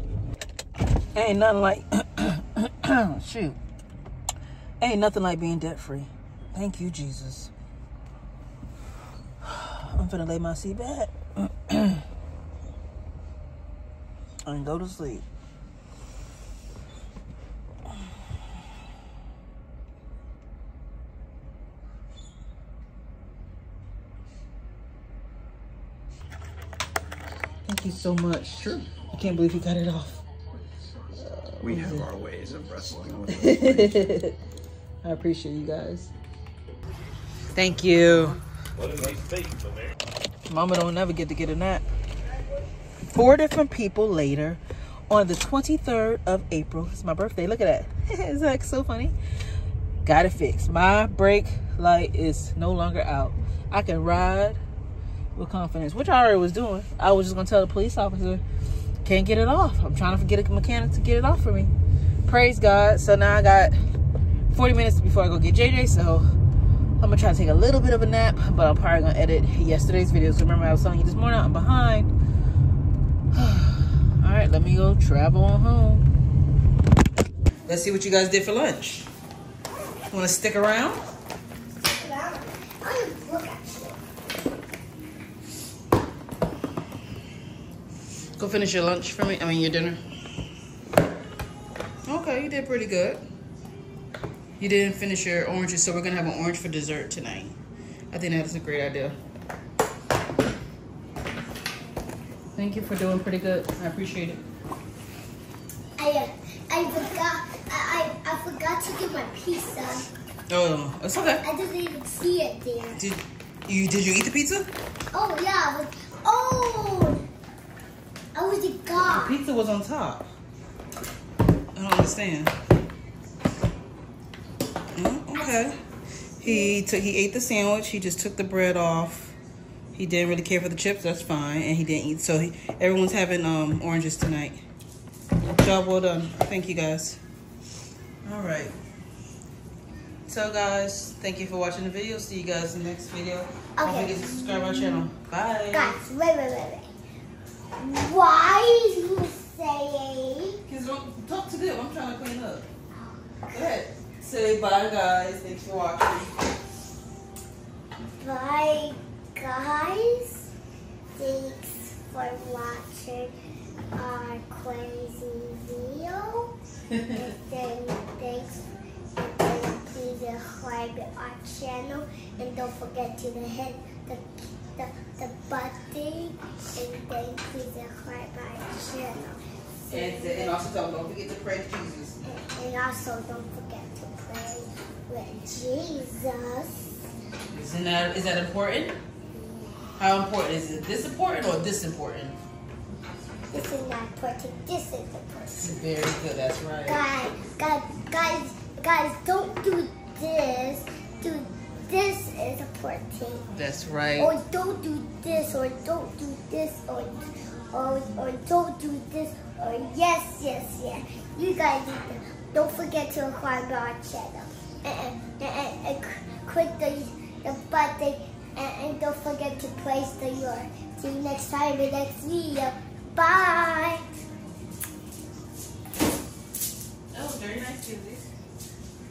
Ain't nothing like, shoot. Ain't nothing like being debt free. Thank you, Jesus. I'm finna lay my seat back and go to sleep. So much. True. I can't believe he got it off. We have our ways of wrestling with it. I appreciate you guys. Thank you. Mama don't never get to get a nap. Four different people later on the 23rd of April. It's my birthday. Look at that. it's like so funny. Got it fixed. My brake light is no longer out. I can ride with confidence, which I already was doing. I was just gonna tell the police officer, can't get it off. I'm trying to get a mechanic to get it off for me. Praise God. So now I got 40 minutes before I go get JJ. So I'm gonna try to take a little bit of a nap, but I'm probably gonna edit yesterday's video. So remember I was telling you this morning I'm behind. All right, let me go travel on home. Let's see what you guys did for lunch. Want to stick around? Go finish your lunch for me. I mean, your dinner. Okay, you did pretty good. You didn't finish your oranges, so we're gonna have an orange for dessert tonight. I think that's a great idea. Thank you for doing pretty good. I appreciate it. I, uh, I forgot. I, I, I forgot to get my pizza. Oh, it's okay. I didn't even see it there. Did you did you eat the pizza? Oh yeah. But, oh, I was a The pizza was on top. I don't understand. Mm, okay. He took he ate the sandwich. He just took the bread off. He didn't really care for the chips. That's fine. And he didn't eat. So he, everyone's having um oranges tonight. Job well done. Thank you guys. All right. So guys, thank you for watching the video. See you guys in the next video. Don't Okay. forget to subscribe to our channel. Bye. Guys, wait, wait, wait, wait. Why is you saying? Because don't talk to them. I'm trying to clean up. Go ahead. Say bye, guys. Thanks for watching. Bye, guys. Thanks for watching our crazy video. and then thanks and then please subscribe to our channel and don't forget to hit the the, the button and then please subscribe to our channel. And, and also don't forget to praise Jesus. And, and also don't forget to pray with Jesus. Isn't that, is that important? How important is it? This important or this important? This is not important. This is important. Very good. That's right. Guys, guys, guys, guys, don't do this. Do this is important. That's right. Or don't do this, or don't do this, or or, or don't do this, or yes, yes, yes. You guys need to, don't forget to subscribe to our channel. And, and, and, and click the, the button, and, and don't forget to place the Lord. See you next time in the next video. Bye. Oh, very nice, Susie.